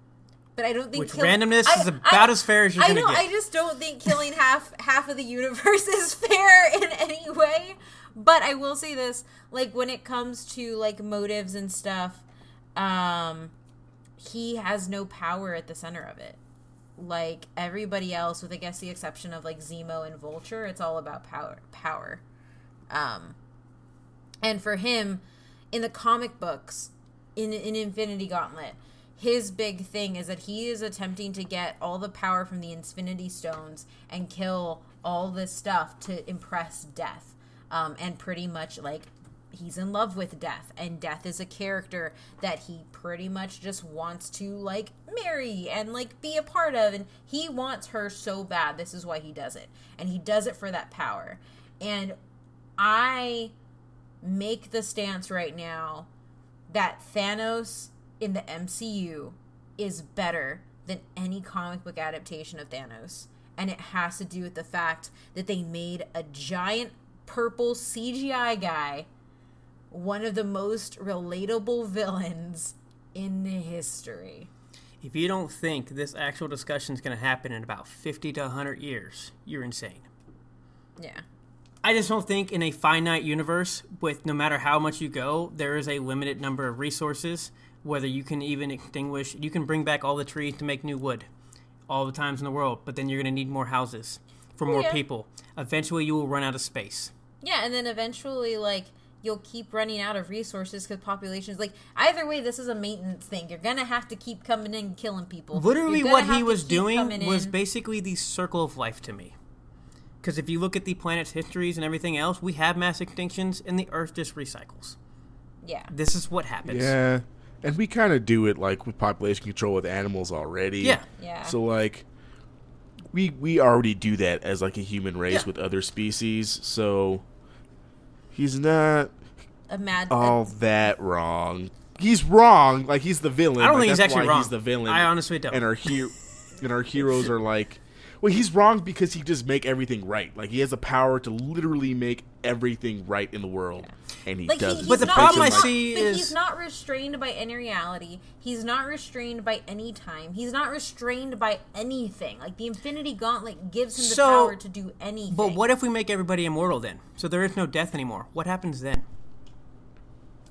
But I don't think Which kill- randomness I- is about as fair as you're I know. get. I just don't think killing half half of the universe is fair in any way. But I will say this: like when it comes to like motives and stuff, um, he has no power at the center of it. Like everybody else, with I guess the exception of like Zemo and Vulture, it's all about power. Power. Um, and for him, in the comic books, in in Infinity Gauntlet, his big thing is that he is attempting to get all the power from the Infinity Stones and kill all this stuff to impress Death, um, and pretty much like he's in love with Death, and Death is a character that he pretty much just wants to like marry and like be a part of, and he wants her so bad. This is why he does it, and he does it for that power, and I make the stance right now that Thanos in the MCU is better than any comic book adaptation of Thanos. And it has to do with the fact that they made a giant purple CGI guy one of the most relatable villains in history. If you don't think this actual discussion is going to happen in about 50 to 100 years, you're insane. Yeah. I just don't think in a finite universe, with no matter how much you go, there is a limited number of resources. Whether you can even extinguish, you can bring back all the trees to make new wood, all the times in the world. But then you're going to need more houses for more Yeah. people. Eventually, you will run out of space. Yeah, and then eventually, like, you'll keep running out of resources because populations, like, either way, this is a maintenance thing. You're gonna have to keep coming in and killing people. Literally, what he was doing was in. basically the circle of life to me. Because if you look at the planet's histories and everything else, we have mass extinctions, and the Earth just recycles. yeah. This is what happens. Yeah, and we kind of do it like with population control with animals already. Yeah. Yeah. So like, we we already do that as like a human race Yeah. with other species. So he's not A mad. all that wrong. He's wrong. Like he's the villain. I don't Like, think he's actually wrong. He's the villain. I honestly don't. And our hero, and our heroes are like, well, he's wrong because he just make everything right. Like he has the power to literally make everything right in the world, and he like he, does. he's But the not, problem I see but is- he's not restrained by any reality. He's not restrained by any time. He's not restrained by anything. Like the Infinity Gauntlet gives him the So- power to do anything. But what if we make everybody immortal then? So there is no death anymore. What happens then?